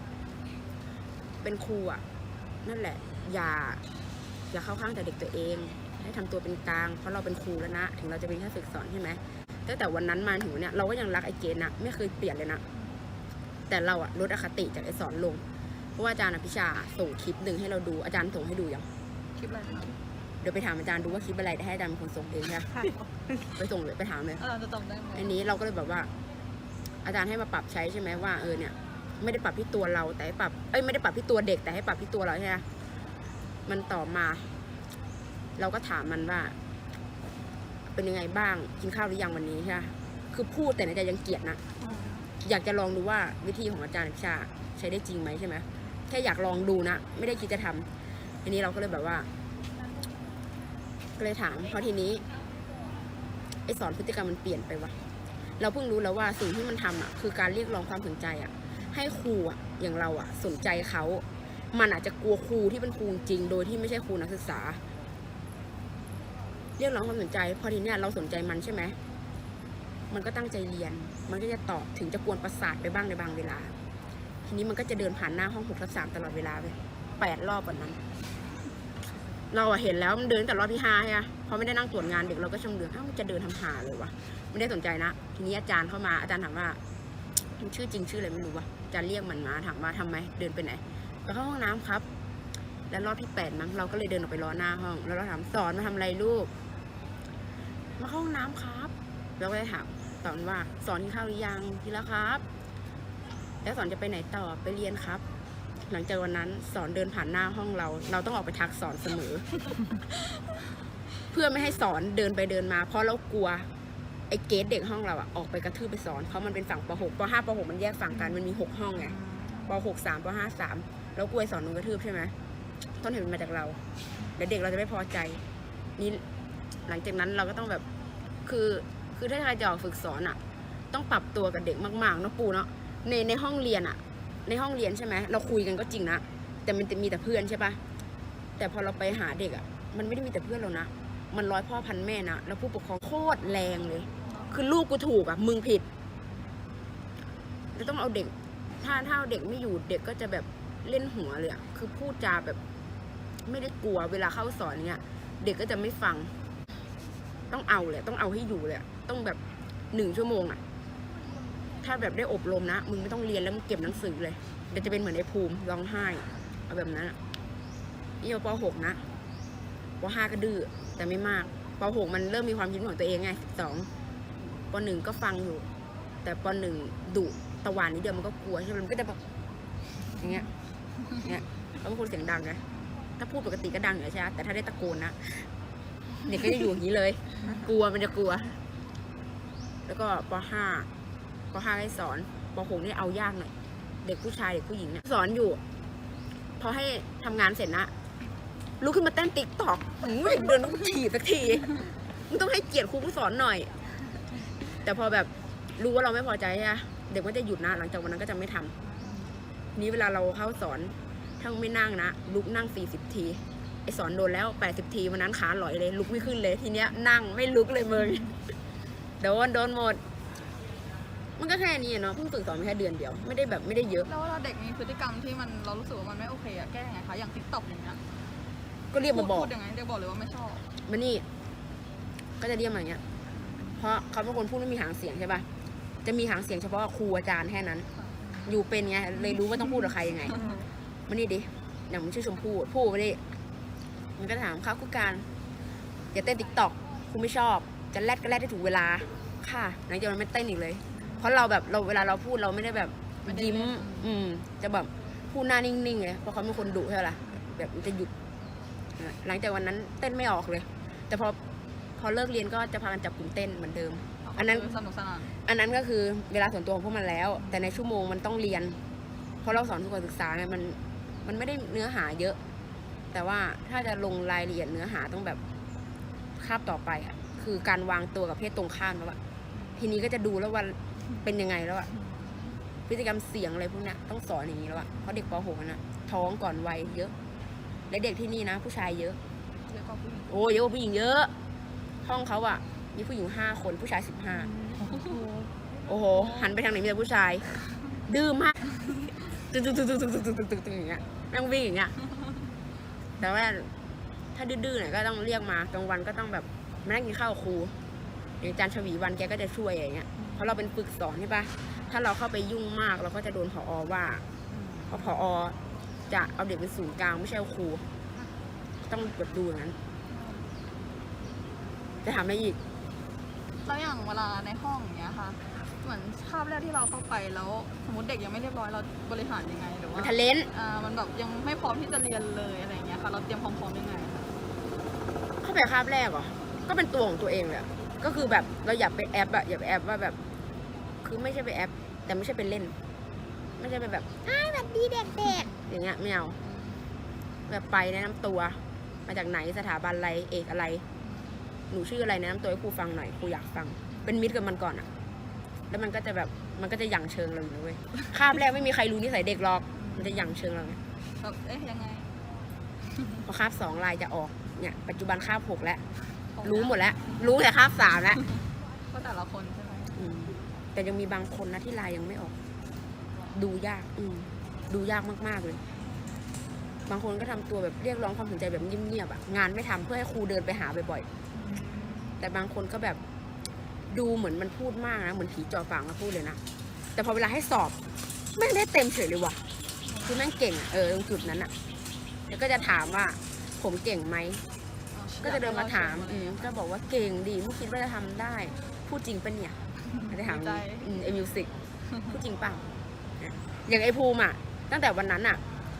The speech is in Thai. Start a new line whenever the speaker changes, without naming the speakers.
เป็นครูอะ นั่นแหละ อย่า อย่าเข้าข้างแต่เด็กตัวเอง ให้ทำตัวเป็นกลาง เพราะเราเป็นครูแล้วนะ ถึงเราจะเป็นแค่ฝึกสอนใช่ไหมตั้งแต่วันนั้นมาถึงวันเนี้ยเราก็ยังรักไอ้เกณฑ์นะไม่เคยเปลี่ยนเลยนะ แต่เราอะลดอคติจากไอ้สอนลง เพราะว่าอาจารย์อภิชาส่งคลิปหนึ่งให้เราดูอาจารย์ส่งให้ดูยัง
คลิปอะไรนะครับ
เดี๋ยวไปถามอาจารย์ดูว่าคลิปอะไรแต่ให้อาจารย์เป็นคนส่งเองใช่ไหมไปส่งเลยไปถามเลย
อาจารย์จะจำได้ไหม
อันนี้เราก็เลยแบบว่า อาจารย์ให้มาปรับใช้ใช่ไหมว่าเออเนี่ยไม่ได้ปรับที่ตัวเราแต่ให้ปรับเอ้ยไม่ได้ปรับที่ตัวเด็กแต่ให้ปรับที่ตัวเราใช่ไหมมันต่อมา เราก็ถามมันว่า เป็นยังไงบ้างกินข้าวหรือยังวันนี้ใช่ไหมคือพูดแต่ในใจยังเกลียดนะ
อืม
อยากจะลองดูว่าวิธีของอาจารย์พิชาใช้ได้จริงไหมใช่ไหมแค่อยากลองดูนะไม่ได้คิดจะทำทีนี้เราก็เลยแบบว่าก็เลยถามเพราะทีนี้ไอสอนพฤติกรรมมันเปลี่ยนไปว่ะเราเพิ่งรู้แล้วว่าสิ่งที่มันทำอะคือการเรียกร้องความสนใจอะ ให้ครูอะอย่างเราอะสนใจเขา มันอาจจะกลัวครูที่เป็นครูจริง โดยที่ไม่ใช่ครูนักศึกษา เรียกร้องความสนใจ พอทีเนี้ยเราสนใจมันใช่ไหมมันก็ตั้งใจเรียน มันก็จะตอบถึงจะกวนประสาทไปบ้างในบางเวลา ทีนี้มันก็จะเดินผ่านหน้าห้องหกทับสามตลอดเวลาเลยแปดรอบวันนั้น เราเห็นแล้วมันเดินแต่รอบที่ห้าใช่ไหมพอไม่ได้นั่งตรวจงานเด็กเราก็ชมเดืออ้าวมันจะเดินทำหาเลยวะไม่ได้สนใจนะ ทีนี้อาจารย์เข้ามาอาจารย์ถามว่าชื่อจริงชื่ออะไรไม่รู้วะอาจารย์เรียกมันมาถามว่าทำไมเดินไปไหนไปเข้าห้องน้ำครับ แล้วรอบที่แปดมั้งเราก็เลยเดินออกไปรอหน้าห้อง แล้วเราถามสอนมาทำอะไรลูก มาเข้าห้องน้ำครับแล้วก็เลยถามสอนว่าสอนกินข้าวหรือยังกินแล้วครับ แล้วสอนจะไปไหนต่อไปเรียนครับ หลังจากวันนั้นสอนเดินผ่านหน้าห้องเรา เราต้องออกไปทักสอนเสมอ เพื่อไม่ให้สอนเดินไปเดินมา เพราะเรากลัวไอ้เกตเด็กห้องเราอะออกไปกระทืบไปสอนเพราะมันเป็นฝั่งป .6 ป .5 ป .6 มันแยกฝั่งกันมันมีหกห้องไงป .6 3ป .5 3แล้วกลัวสอนโดนกระทืบใช่ไหมต้นเหตุมันมาจากเราเดี๋ยวเด็กเราจะไม่พอใจนี่ หลังจากนั้นเราก็ต้องแบบคือคือถ้าใครจะออกฝึกสอนอะต้องปรับตัวกับเด็กมากๆเนาะปูเนาะในในห้องเรียนอะในห้องเรียนใช่ไหมเราคุยกันก็จริงนะแต่มันจะมีแต่เพื่อนใช่ปะแต่พอเราไปหาเด็กอะมันไม่ได้มีแต่เพื่อนเรานะมันร้อยพ่อพันแม่นะแล้วผู้ปกครองโคตรแรงเลย คือลูกกูถูกอะมึงผิดจะต้องเอาเด็ก ถ้าถ้าเอาเด็กไม่อยู่เด็กก็จะแบบเล่นหัวเลยอะคือพูดจาแบบไม่ได้กลัวเวลาเข้าสอนเนี่ยเด็กก็จะไม่ฟัง ต้องเอาเลยต้องเอาให้อยู่เลยอะต้องแบบหนึ่งชั่วโมงอะถ้าแบบได้อบรมนะมึงไม่ต้องเรียนแล้วมึงเก็บหนังสือเลยเดี๋ยวจะเป็นเหมือนไอ้ภูมิร้องไห้เอาแบบนั้นอะนี่ปหกนะปห้าก็ดื้อแต่ไม่มากปหกมันเริ่มมีความคิดของตัวเองไงสองปหนึ่งก็ฟังอยู่ แต่ปหนึ่งดุตะวันนิดเดียวมันก็กลัวใช่ไหมมันก็จะแบบอย่างเงี้ยเงี้ยแล้วเป็นคนเสียงดังไงถ้าพูดปกติก็ดังอยู่ใช่ไหมแต่ถ้าได้ตะโกนนะ เด็กก็จะอยู่อย่างนี้เลย กลัวมันจะกลัว แล้วก็ปห้าปห้าให้สอนปหกนี่เอายากหน่อย เด็กผู้ชายเด็กผู้หญิงเนี่ยสอนอยู่ พอให้ทำงานเสร็จนะลุกขึ้นมาเต้นติ๊กตอกเดินต้องถีบสักทีมึงต้องให้เกียรติครูผู้สอนหน่อย แต่พอแบบรู้ว่าเราไม่พอใจใช่ไเด็กก็จะหยุดนะ หลังจากวันนั้นก็จะไม่ทำนี้เวลาเราเข้าสอนถ้าไม่นั่งนะลุกนั่งสี่สิบที ไอสอนโดนแล้วแปดสิบทีวันนั้นขาหลอยเลย ลุกไม่ขึ้นเลยทีเนี้ยนั่งไม่ลุกเลยมึงโดนโดนหมด มันก็แค่นี้อะเนาะเพิ่งฝึกสอนมาแค่เดือนเดียว ไม่ได้แบบไม่ได้เยอะ
แล้วเวลาเด็กมีพฤติกรรมที่มันเรารู้สึกว่ามันไม่โอเคอะแก้ยังไงคะอย่างติ๊กต็อกอย่างเงี้ย
ก็เรียกมาบอก
พูดยังไงเด็กบอกเลยว่าไม่ชอบ
มานี่ ก็จะเรียกมาอย่างเงี้ย เพราะเขาเป็นคนพูดไม่มีหางเสียงใช่ปะจะมีหางเสียงเฉพาะครูอาจารย์แค่นั้น อยู่เป็นไงเลยรู้ว่าต้องพูดกับใครยังไงมานี่ดิอย่างมันชื่อชมพู่พูดมาดิ มันก็ถามค่ะครูการอย่าเต้นติ๊กต็อกครูไม่ชอบ จะแรดก็แรดได้ถูกเวลาค่ะหลังจากนั้นไม่เต้นอีกเลย เพราะเราแบบเราเวลาเราพูดเราไม่ได้แบบ
ไม่ได้
ยิ้ม
เล่น
อืม จะแบบพูดหน้านิ่งๆเลยเพราะเขาเป็นคนดุใช่ไหมล่ะแบบมันจะหยุด หลังจากวันนั้นเต้นไม่ออกเลย แต่พอพอเลิกเรียนก็จะพากันจับกลุ่มเต้นเหมือนเดิม อันนั้น
สนุกสนาน
อันนั้นก็คือเวลาส่วนตัวของพวกมันแล้ว แต่ในชั่วโมงมันต้องเรียน เพราะเราสอนทุกการศึกษาไงมันมันไม่ได้เนื้อหาเยอะ แต่ว่าถ้าจะลงรายละเอียดเนื้อหาต้องแบบคาบต่อไปอะคือการวางตัวกับเพศตรงข้ามแล้วอะทีนี้ก็จะดูแล้วว่าเป็นยังไงแล้วอะพฤติกรรมเสียงอะไรพวกนี้ต้องสอนอย่างนี้แล้วอะเพราะเด็กป .6 นะท้องก่อนวัยเยอะ และเด็กที่นี่นะ ผู้ชายเยอะโอ้เยอะผู้หญิงเยอะ ห้องเขาอะมีผู้หญิงห้าคนผู้ชายสิบห้าโอ้โหหันไปทางไหนมีแต่ผู้ชาย ดื้อมากตึ๊งตึ๊งตึ๊งตึ๊งตึ๊งตึ๊งตึ๊งอย่างเงี้ยนั่งวิ่งอย่างเงี้ย แต่ว่าถ้าดื้อๆหน่อยก็ต้องเรียกมากลางวันก็ต้องแบบมานั่งกินข้าวครูอย่างอาจารย์ชวีวันแกก็จะช่วยอย่างเงี้ยเพราะเราเป็นฝึกสอนใช่ปะถ้าเราเข้าไปยุ่งมากเราก็จะโดนผอว่าเพราะผอจะเอาเด็กเป็นศูนย์กลางไม่ใช่เอาครู ต้องแบบดูอย่างนั้น จะถามอะไรอีก
แล้วอย่างเวลาในห้องอย่างเงี้ยค่ะ เหมือนคาบแรกที่เราเข้าไปแล้วสมมติเด็กยังไม่เรียบร้อยเราบริหารยังไงหรือว่า
มันทะเลน
อ่ามันแบบยังไม่พร้อมที่จะเรียนเลยอะไรอย่างเงี้ยค่ะ เราเตรียมความพร้อมยังไงคะ
เข้าไปคาบแรกเหรอ ก็เป็นตัวของตัวเองเลยอะก็คือแบบเราอย่าไปแอปอะอย่าไปแอปว่าแบบ คือไม่ใช่ไปแอป แต่ไม่ใช่ไปเล่น ไม่ใช่ไปแบบอ้ายแบบดีเด็กๆอย่างเงี้ยไม่เอาแบบไปแนะนำตัว มาจากไหนสถาบันอะไรเอกอะไร หนูชื่ออะไรแนะนำตัวให้ครูฟังหน่อยครูอยากฟัง เป็นมิตรกับมันก่อนอะ แล้วมันก็จะแบบมันก็จะหยั่งเชิงเราอยู่นะเว้ยคาบแรกไม่มีใครรู้นิสัยเด็กหรอก มันจะหยั่งเชิงเราไง
แบบเอ๊ะยังไง
พอคาบสองลายจะออกเนี่ยปัจจุบันคาบหกแล้ว
ของ
รู้หมดแล้ว รู้แต่คาบสามแล้ว
ก็แต่ละคนใช่ไหม
อืมแต่ยังมีบางคนนะที่ลายยังไม่ออก ดูยาก อืมดูยากมากๆเลย บางคนก็ทำตัวแบบเรียกร้องความสนใจแบบเงียบๆอะงานไม่ทำเพื่อให้ครูเดินไปหาบ่อยๆแต่บางคนก็แบบ ดูเหมือนมันพูดมากนะเหมือนผีจ่อฝางมาพูดเลยนะแต่พอเวลาให้สอบแม่งได้เต็มเฉยเลยว่ะคือแม่งเก่งอะเออตรงจุดนั้นอะแล้วก็จะถามว่าผมเก่งไหมก็จะเดินมาถามอืมก็บอกว่าเก่งดีไม่คิดว่าจะทำได้ พูดจริงปะเนี่ยก็จะถาม
ดีใจ
อืมไอมิวสิกพูดจริงเปล่าเนี่ยอย่างไอภูมิอะตั้งแต่วันนั้นอะ